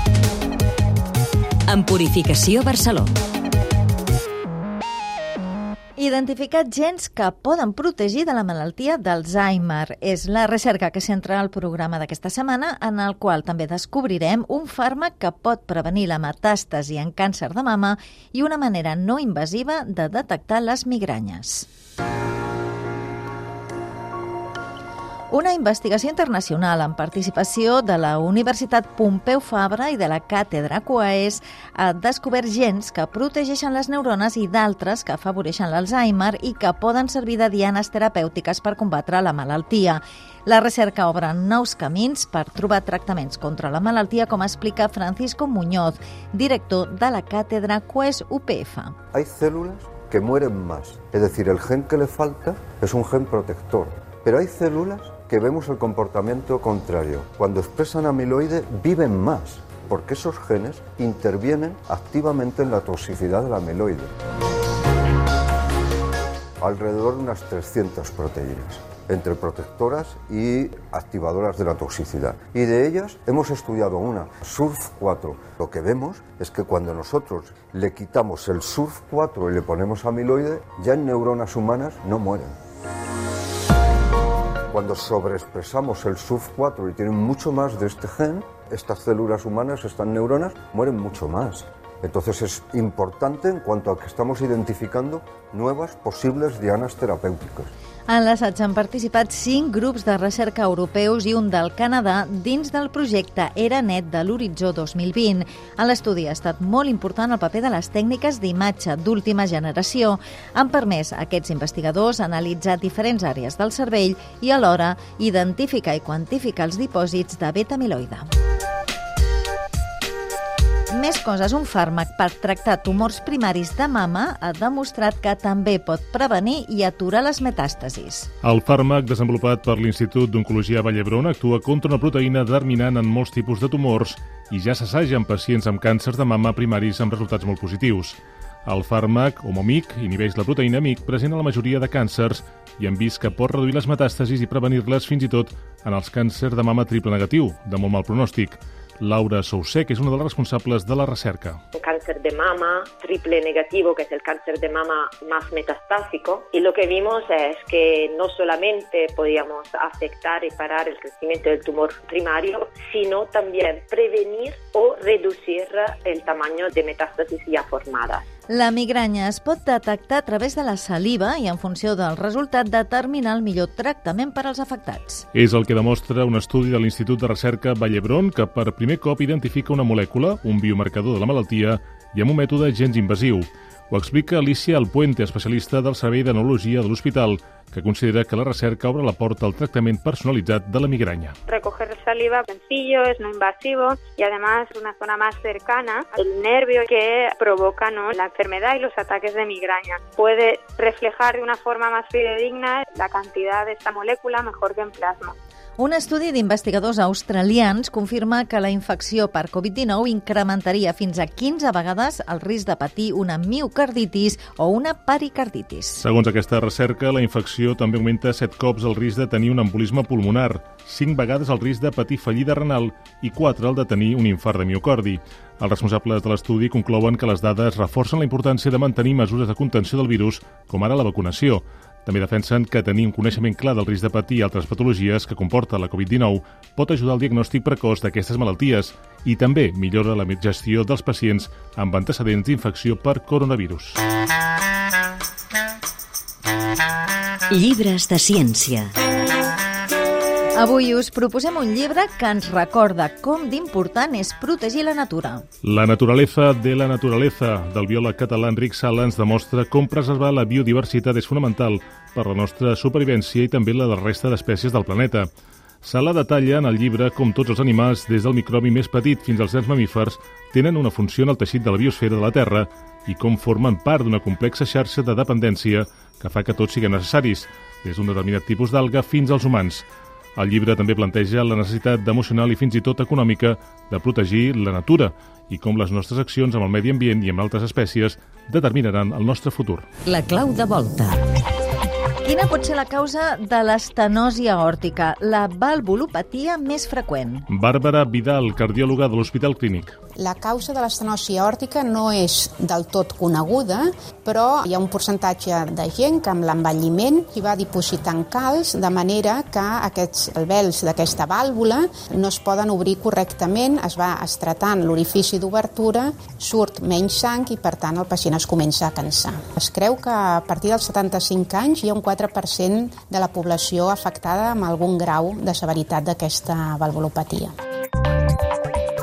En Purificació Barceló. Identificat gens que poden protegir de la malaltia d'Alzheimer. És la recerca que centra el programa d'aquesta setmana, en el qual també descobrirem un fàrmac que pot prevenir la metàstasi en càncer de mama i una manera no invasiva de detectar les migranyes. Una investigació internacional amb participació de la Universitat Pompeu Fabra i de la Càtedra Coaes ha descobert gens que protegeixen les neurones i d'altres que afavoreixen l'Alzheimer i que poden servir de dianes terapèutiques per combatre la malaltia. La recerca obre nous camins per trobar tractaments contra la malaltia, com explica Francisco Muñoz, director de la Càtedra Coes UPF. Hay células que mueren más, es decir, el gen que le falta es un gen protector, pero hay células que vemos el comportamiento contrario. Cuando expresan amiloide viven más, porque esos genes intervienen activamente en la toxicidad del amiloide. Alrededor de unas 300 proteínas entre protectoras y activadoras de la toxicidad. Y de ellas hemos estudiado una, SURF4. Lo que vemos es que cuando nosotros le quitamos el SURF4 y le ponemos amiloide, ya en neuronas humanas no mueren. Cuando sobreexpresamos el SUF4 y tienen mucho más de este gen, estas células humanas, estas neuronas, mueren mucho más. Entonces es importante en cuanto a que estamos identificando nuevas posibles dianas terapèutiques. En l'assaig han participat cinc grups de recerca europeus i un del Canadà dins del projecte Era Net de l'Horitzó 2020. En l'estudi ha estat molt important el paper de les tècniques d'imatge d'última generació. Han permès a aquests investigadors analitzar diferents àrees del cervell i alhora identificar i quantificar els dipòsits de beta-amiloide. Més coses, un fàrmac per tractar tumors primaris de mama ha demostrat que també pot prevenir i aturar les metàstasis. El fàrmac desenvolupat per l'Institut d'Oncologia Vall d'Hebron actua contra una proteïna determinant en molts tipus de tumors i ja s'assaja en pacients amb càncers de mama primaris amb resultats molt positius. El fàrmac Homomic inhibeix la proteïna MIC present a la majoria de càncers i han vist que pot reduir les metàstasis i prevenir-les fins i tot en els càncers de mama triple negatiu, de molt mal pronòstic. Laura Sousé, que es una de las responsables de la recerca. Un cáncer de mama triple negativo, que es el cáncer de mama más metastásico, y lo que vimos es que no solamente podíamos afectar y parar el crecimiento del tumor primario, sino también prevenir o reducir el tamaño de metástasis ya formadas. La migranya es pot detectar a través de la saliva i, en funció del resultat, determinar el millor tractament per als afectats. És el que demostra un estudi de l'Institut de Recerca Vallebron que per primer cop identifica una molècula, un biomarcador de la malaltia, i amb un mètode gens invasiu. Ho explica Alicia Alpuente, especialista del Servei de Neurologia de l'Hospital, que considera que la recerca obre la porta al tratamiento personalitzat de la migraña. Recoger saliva sencillo, es no invasivo y además una zona más cercana al nervio que provoca ¿no? la enfermedad y los ataques de migraña. Puede reflejar de una forma más fidedigna la cantidad de esta molécula mejor que en plasma. Un estudi d'investigadors australians confirma que la infecció per Covid-19 incrementaria fins a 15 vegades el risc de patir una miocarditis o una pericarditis. Segons aquesta recerca, la infecció també augmenta 7 cops el risc de tenir un embolisme pulmonar, 5 vegades el risc de patir fallida renal i 4 el de tenir un infart de miocardi. Els responsables de l'estudi conclouen que les dades reforcen la importància de mantenir mesures de contenció del virus, com ara la vacunació. També defensen que tenir un coneixement clar del risc de patir altres patologies que comporta la Covid-19 pot ajudar al diagnòstic precoç d'aquestes malalties i també millora la gestió dels pacients amb antecedents d'infecció per coronavirus. Llibres de ciència. Avui us proposem un llibre que ens recorda com d'important és protegir la natura. La naturaleza de la naturaleza del biòleg català Enric Sala ens demostra com preservar la biodiversitat és fonamental per la nostra supervivència i també la de la resta d'espècies del planeta. Sala detalla en el llibre com tots els animals, des del microbi més petit fins als grans mamífers, tenen una funció en el teixit de la biosfera de la Terra i com formen part d'una complexa xarxa de dependència que fa que tots siguem necessaris, des d'un determinat tipus d'alga fins als humans. El llibre també planteja la necessitat emocional i fins i tot econòmica de protegir la natura i com les nostres accions amb el medi ambient i amb altres espècies determinaran el nostre futur. La clau de volta. Quina pot ser la causa de l'estenosi aòrtica, la valvulopatia més freqüent? Bàrbara Vidal, cardiòloga de l'Hospital Clínic. La causa de l'estenosi aòrtica no és del tot coneguda, però hi ha un percentatge de gent que amb l'envelliment hi va dipositant calç, de manera que aquests alvels d'aquesta vàlvula no es poden obrir correctament, es va estretant l'orifici d'obertura, surt menys sang i, per tant, el pacient es comença a cansar. Es creu que a partir dels 75 anys hi ha un 4% de la població afectada amb algun grau de severitat d'aquesta valvulopatia.